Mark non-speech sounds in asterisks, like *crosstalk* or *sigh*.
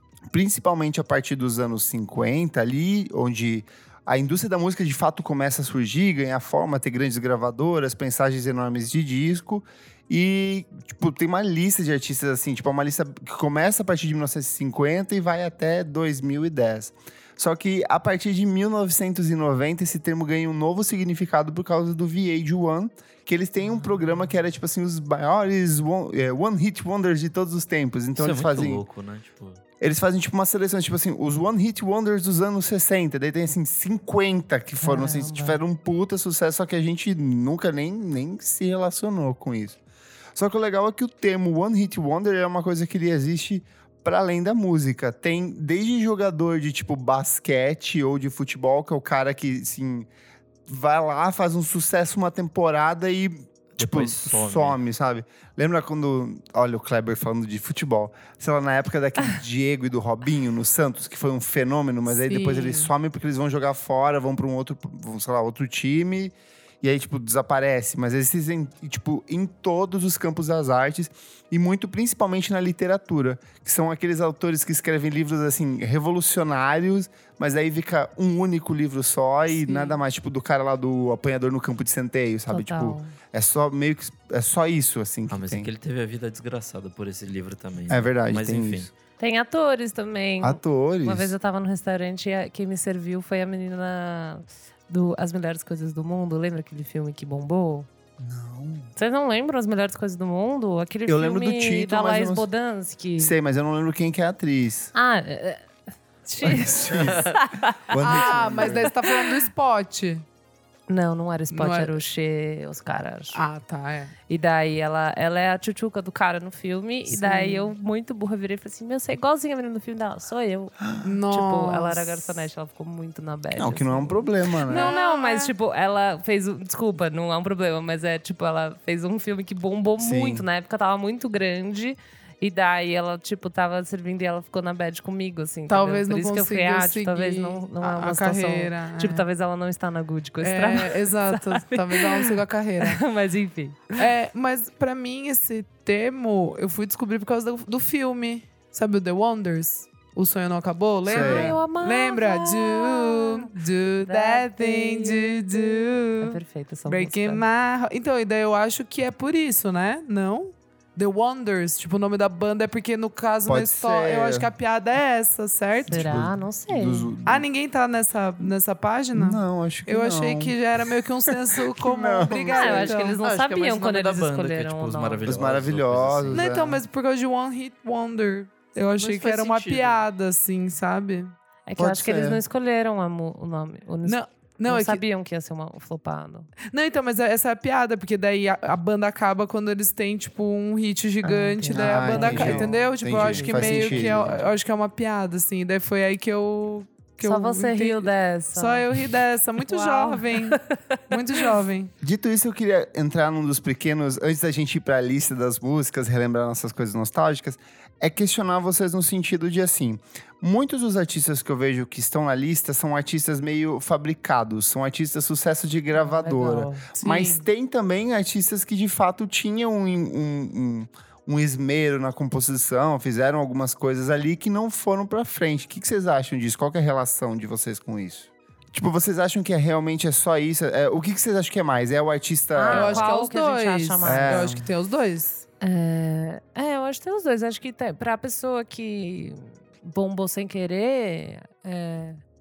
principalmente a partir dos anos 50, ali onde a indústria da música de fato começa a surgir, ganhar forma, ter grandes gravadoras, pensagens enormes de disco. E, tipo, tem uma lista de artistas assim, tipo, uma lista que começa a partir de 1950 e vai até 2010. Só que a partir de 1990 esse termo ganha um novo significado por causa do VH1, que eles têm Ah. um programa que era tipo assim os maiores one, eh, one hit wonders de todos os tempos. Então Isso é eles muito fazem louco, né? Tipo, eles fazem, tipo, uma seleção, tipo assim, os One Hit Wonders dos anos 60. Daí tem, assim, 50 que foram, assim, Caramba. tiveram um puta sucesso, só que a gente nunca nem, nem se relacionou com isso. Só que o legal é que o termo One Hit Wonder é uma coisa que ele existe para além da música. Tem desde jogador de, tipo, basquete ou de futebol, que é o cara que, assim, vai lá, faz um sucesso uma temporada e, tipo, Depois some. some. sabe? Lembra quando, olha o Kleber falando de futebol, sei lá, na época *laughs* daquele Diego e do Robinho no Santos, que foi um fenômeno, mas aí depois Sim. eles somem porque eles vão jogar fora, vão para um outro, vão, sei lá, outro time. E aí, tipo, desaparece. Mas existem, tipo, em todos os campos das artes. E muito principalmente na literatura. Que são aqueles autores que escrevem livros, assim, revolucionários. Mas aí fica um único livro só. E Sim. nada mais, tipo, do cara lá do Apanhador no Campo de Centeio, sabe? Tipo, é só meio que... É só isso, assim, que ah, mas tem. é que ele teve a vida desgraçada por esse livro também. né? É verdade, Mas tem enfim. isso. Tem atores também. Atores. Uma vez eu tava no restaurante e a- quem me serviu foi a menina do As Melhores Coisas do Mundo. Lembra aquele filme que bombou? Não. Vocês não lembram As Melhores Coisas do Mundo? Aquele Eu filme lembro do título, da mas eu Laís não- Bodansky. Sei, mas eu não lembro quem que é a atriz. Ah, é- é- X. One Hit Ah, Wonder. Ah, mas daí você tá falando do spot. Não, não era o Spot, Não é. era... era. o Che, os caras. Ah, tá, é. E daí ela, ela é a tchutchuca do cara no filme. E Sim. daí eu, muito burra, virei e falei assim: Meu, você é igualzinha a menina no filme dela, *gasps* sou eu. Nossa. Tipo, ela era garçonete, ela ficou muito na bad. assim. Não, que não é um problema, né? Não, Ah. não, mas tipo, ela fez. um- Desculpa, não é um problema, mas é tipo, ela fez um filme que bombou Sim. muito. Na época tava muito grande. E daí ela, tipo, tava servindo e ela ficou na bad comigo, assim. entendeu? Talvez Por não isso que eu falei, conseguiu ah, tipo, talvez seguir não, não é a- uma a situação. carreira, Tipo, é. talvez ela não está na good com esse trabalho. *laughs* É, exato, talvez ela não siga a carreira. mas enfim. É, mas pra mim esse termo eu fui descobrir por causa do, do filme. Sabe o The Wonders? O sonho não acabou, lembra? Sei. Ai, eu amava. Lembra? Do, do that thing, do, É do. perfeita essa Breaking música. é my heart. Então, e daí eu acho que é por isso, né? Não? The Wonders, tipo, o nome da banda é porque, no caso, Pode na história, ser. eu acho que a piada é essa, certo? Tipo, Será? não sei. Dos- Ah, ninguém tá nessa, nessa página? Não, acho que Eu não. achei que já era meio que *laughs* um senso comum. Não. Obrigada. Ah, eu acho que eles não Acho que é mais sabiam o quando nome da eles banda, que é escolheram. tipo o Os nome. Maravilhosos. Os Maravilhosos. Não, Pois é. então, mas por causa de One Hit Wonder. Eu achei Mas que faz era uma sentido. piada, assim, sabe? É que eu Pode acho que eles ser. não escolheram a mu- o nome. O Não, Não, não, é que- sabiam que ia ser uma, um flopado. não, então, mas essa é a piada, porque daí a, a banda acaba quando eles têm, tipo, um hit gigante, entendi. daí a Ah, banda acaba, entendi. entendeu? Tipo, eu Entendi, acho que faz meio sentido. que é, eu acho que é uma piada, assim, daí foi aí que eu. Que Só eu você entendi. riu dessa. Só eu ri dessa. Muito Uau. jovem. Muito *laughs* jovem. Dito isso, eu queria entrar num dos pequenos, antes da gente ir pra lista das músicas, relembrar nossas coisas nostálgicas, é questionar vocês no sentido de assim: muitos dos artistas que eu vejo que estão na lista são artistas meio fabricados, são artistas sucesso de gravadora. Legal. Sim. Mas tem também artistas que de fato tinham um, um- um- um esmero na composição, fizeram algumas coisas ali que não foram pra frente. O que, que vocês acham disso? Qual que é a relação de vocês com isso? Tipo, vocês acham que é realmente é só isso? É, o que, que vocês acham que é mais? É o artista. Ah, eu acho que é qual os que a gente dois. acha mais? É. Eu acho que tem os dois. É, é, eu acho que tem os dois. Acho que tem, pra pessoa que bombou sem querer, é,